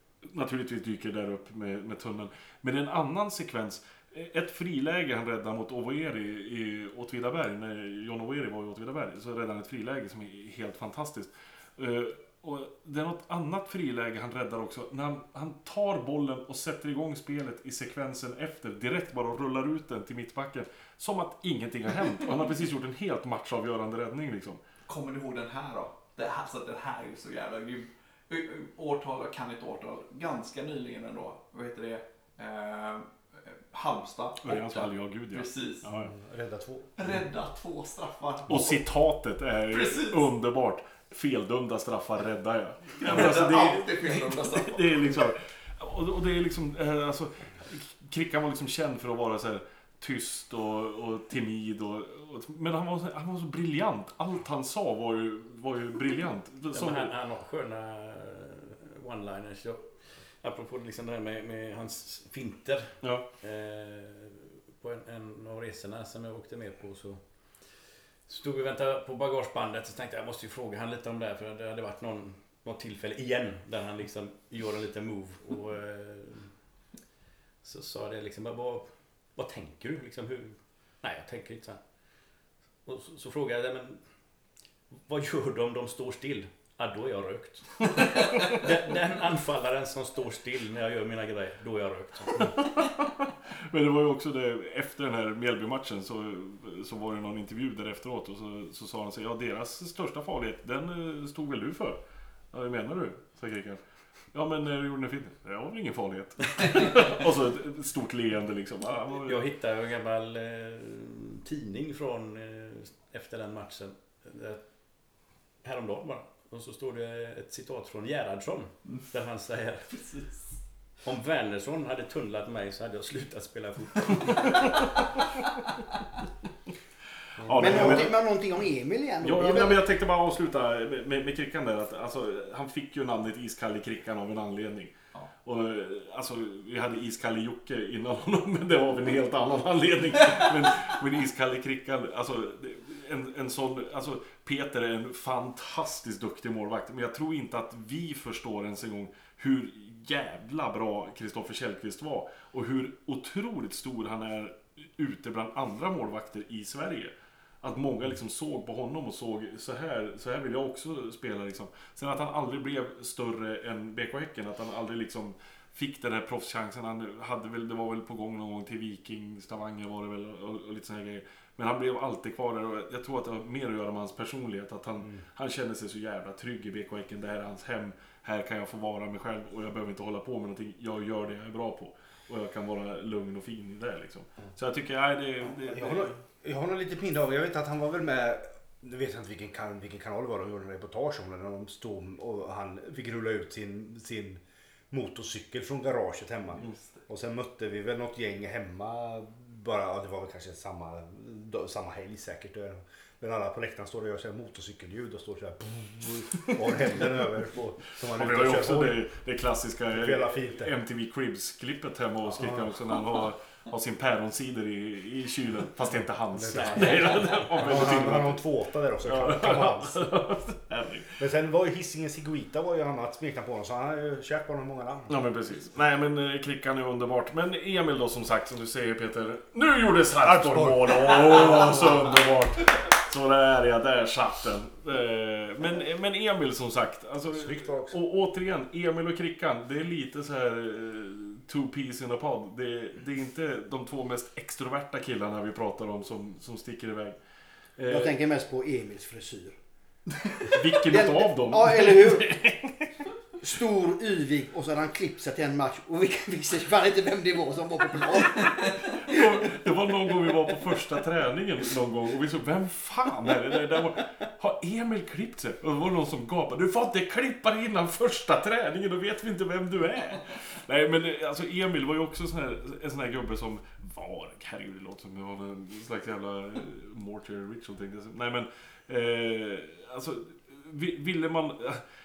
Naturligtvis dyker det där upp med, med tunneln. Men en annan sekvens. Ett friläge han räddar mot Ovoeri i Åtvidaberg. När John Ovoeri var i Åtvidaberg. Så räddade han ett friläge som är helt fantastiskt. Och det är något annat friläge han räddar också. När han, han tar bollen och sätter igång spelet i sekvensen efter. Direkt bara och rullar ut den till mittbacken. Som att ingenting har hänt. Och han har precis gjort en helt matchavgörande räddning liksom. Kommer ni ihåg den här då? Det här, alltså, den här är ju så jävla grym. Årtal, jag kan inte årtal. Ganska nyligen ändå. Vad heter det? Eh, Halmstad. Örjans vall, ja gud ja. Precis. ja, ja. Rädda två. Rädda två straffar. Och citatet är Precis. underbart. Feldömda straffar räddar jag. Ja, men alltså, Rädda det, är, det är liksom... Och, det är liksom... eh, Alltså, Krickan var liksom känd för att vara så här tyst och, och timid. Och, och, men han var, så, han var så briljant. Allt han sa var ju, var ju briljant. Ja, Som, men han, han har sköna eh, one-liners. Apropå liksom det här med, med hans finter. ja, Eh, på en, en av resorna som jag åkte med på så stod vi och väntade på bagagebandet. Så tänkte jag, jag måste ju fråga han lite om det här. För det hade varit någon, något tillfälle igen där han liksom gör en liten move. Och eh, så sa det liksom, vad, vad tänker du? Liksom, hur? Nej, jag tänker inte så här. Och så, så frågade jag, men vad gör du om de står still? Ja, då är jag rökt. den, den anfallaren som står still när jag gör mina grejer, då är jag rökt. Men det var ju också det, efter den här Mjällby-matchen så, så var det någon intervju där efteråt och så, så sa han sig, ja deras största farlighet, den eh, stod väl du för? Ja, vad menar du? sa Krikan. Ja men när du gjorde den filmen, det var väl ingen farlighet. och så ett- stort leende liksom. Ja, Jag hittade en gammal eh, tidning från eh, efter den matchen. Eh, häromdagen bara. Och så står det ett citat från Gerhardsson. Där han säger Om Wernersson hade tunnlat mig så hade jag slutat spela fotboll. Ja, men, nej, någonting, men någonting om Emil igen. Ja, ja, men jag tänkte bara avsluta med, med, med Krickan där. Att, alltså, han fick ju namnet Iskalle Krickan av en anledning. Ja. Och, alltså, vi hade Iskalle Jocke innan honom, men det var av en helt annan anledning. Men, men Iskalle Krickan, alltså, en, en sån, alltså, Peter är en fantastiskt duktig målvakt. Men jag tror inte att vi förstår ens en gång hur jävla bra Kristoffer Källqvist var. Och hur otroligt stor han är ute bland andra målvakter i Sverige. Att många liksom såg på honom och såg så här, så här vill jag också spela. Liksom. Sen att han aldrig blev större än BK Häcken. Att han aldrig liksom fick den här proffschansen. Han hade väl, det var väl på gång någon gång till Viking, Stavanger var det väl och, och lite här grejer. Men han blev alltid kvar där och jag tror att det har mer att göra med hans personlighet. Att han, han kände sig så jävla trygg i BK Häcken. Det här är hans hem. Här kan jag få vara mig själv och jag behöver inte hålla på med någonting. Jag gör det jag är bra på. Och jag kan vara lugn och fin i det liksom. Så jag tycker, nej det... det, Jag har, jag har nog lite minne av, jag vet att han var väl med, nu vet jag inte vilken, kan, vilken kanal det var de gjorde en reportage om när de stod och han fick rulla ut sin, sin motorcykel från garaget hemma. Och sen mötte vi väl något gäng hemma, bara, ja, det var väl kanske samma, samma helg säkert. Men alla på läktaren står och gör så här motorcykelljud och står så här och har händerna över på. Som vi ute har ju också det, det klassiska Det det. MTV Cribs-klippet hemma hos Krickan också när han har, har sin päronsider i, i kylen. Fast det är inte hans. Det är det var Han, har en 2.8 där också. Hans. Herregud. Men sen var ju Hisingen Siguita var ju annat smeknamn på honom så han har ju kärt på honom många namn. Ja men precis. Nej men eh, Krickan är underbart. Men Emil då som sagt, som du säger Peter. Nu gjorde Sarpsborg mål! Åh, så underbart! Så där ja, där satt den. Eh, Men, men Emil som sagt. Alltså, Snyggt också. och återigen, Emil och Krickan. Det är lite så här eh, two peas in a pod. Det, det är inte de två mest extroverta killarna vi pratar om som, som sticker iväg. Eh, Jag tänker mest på Emils frisyr. Vilken utav dem? Ja, eller hur? Stor, yvig och så hade han klippt sig till en match och vi visste fan inte vem det var som var på plan. Det var någon gång vi var på första träningen någon gång och vi såg, vem fan är det? där var, har Emil klippt sig? Och det var någon som gapade, du får inte klippa dig innan första träningen, då vet vi inte vem du är. Nej men eh, alltså Emil var ju också sån här, en sån här gubbe som var, herregud det låter som det var en slags jävla eh, Mortier ritual tänkte jag. Nej men, eh, alltså ville man...